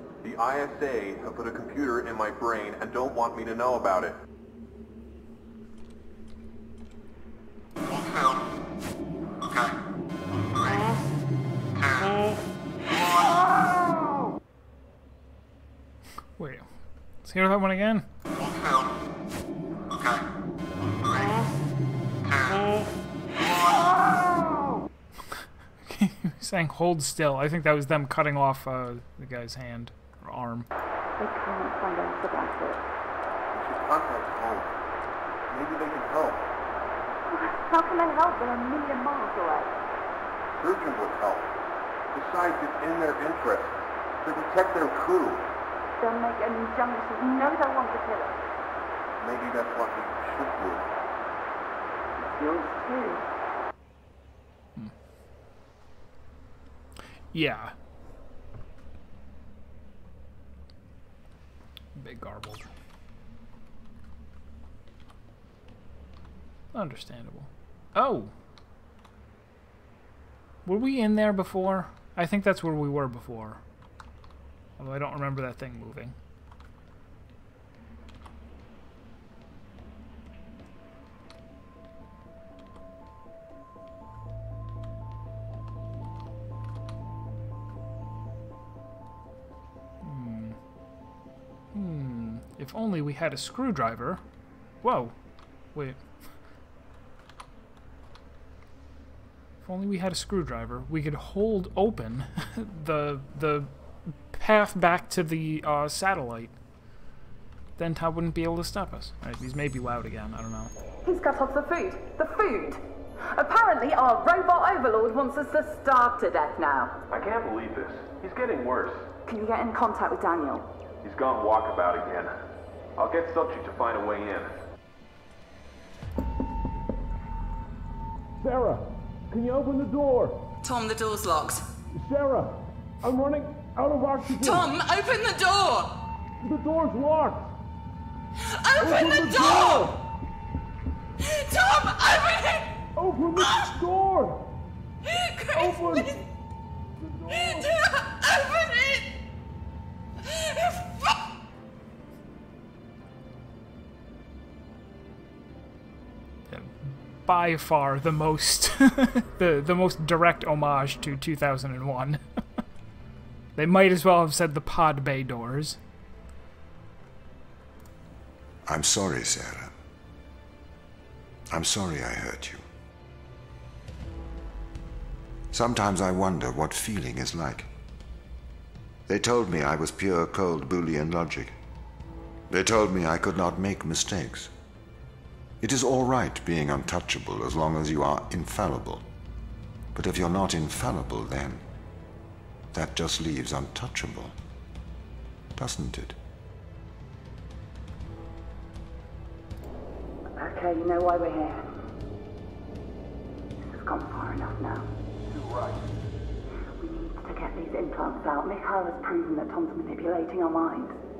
The ISA have put a computer in my brain and don't want me to know about it. Wait, let's hear that one again. Saying hold still. I think that was them cutting off uh, the guy's hand or arm. They can't find out about it. We should contact home. Maybe they can help. How can they help? They're a million miles away. Surgeon would help. Besides, it's in their interest to protect their crew. They'll make an injunction. You know they want to kill us. Maybe that's what we should do. It's yours too. Yeah. Big garbled. Understandable. Oh! Were we in there before? I think that's where we were before. Although I don't remember that thing moving. If only we had a screwdriver. Whoa. Wait. If only we had a screwdriver, we could hold open the the path back to the uh, satellite. Then Todd wouldn't be able to stop us. Alright, these may be loud again, I don't know. He's cut off the food. The food! Apparently our robot overlord wants us to starve to death now. I can't believe this. He's getting worse. Can you get in contact with Daniel? He's gone walkabout again. I'll get subject to find a way in. Sarah, can you open the door? Tom, the door's locked. Sarah, I'm running out of oxygen. Tom, open the door! The door's locked. Open, the, door! Open the ah! door! Chris, Open please. the door! Do not open it! By far the most the the most direct homage to 2001. they might as well have said the pod bay doors. I'm sorry, Sarah. I'm sorry I hurt you. Sometimes I wonder what feeling is like. They told me I was pure cold Boolean logic. They told me I could not make mistakes. It is all right being untouchable as long as you are infallible. But if you're not infallible, then that just leaves untouchable, doesn't it? Okay, you know why we're here. This has gone far enough now. We need to get these implants out. Mikhail has proven that Tom's manipulating our minds.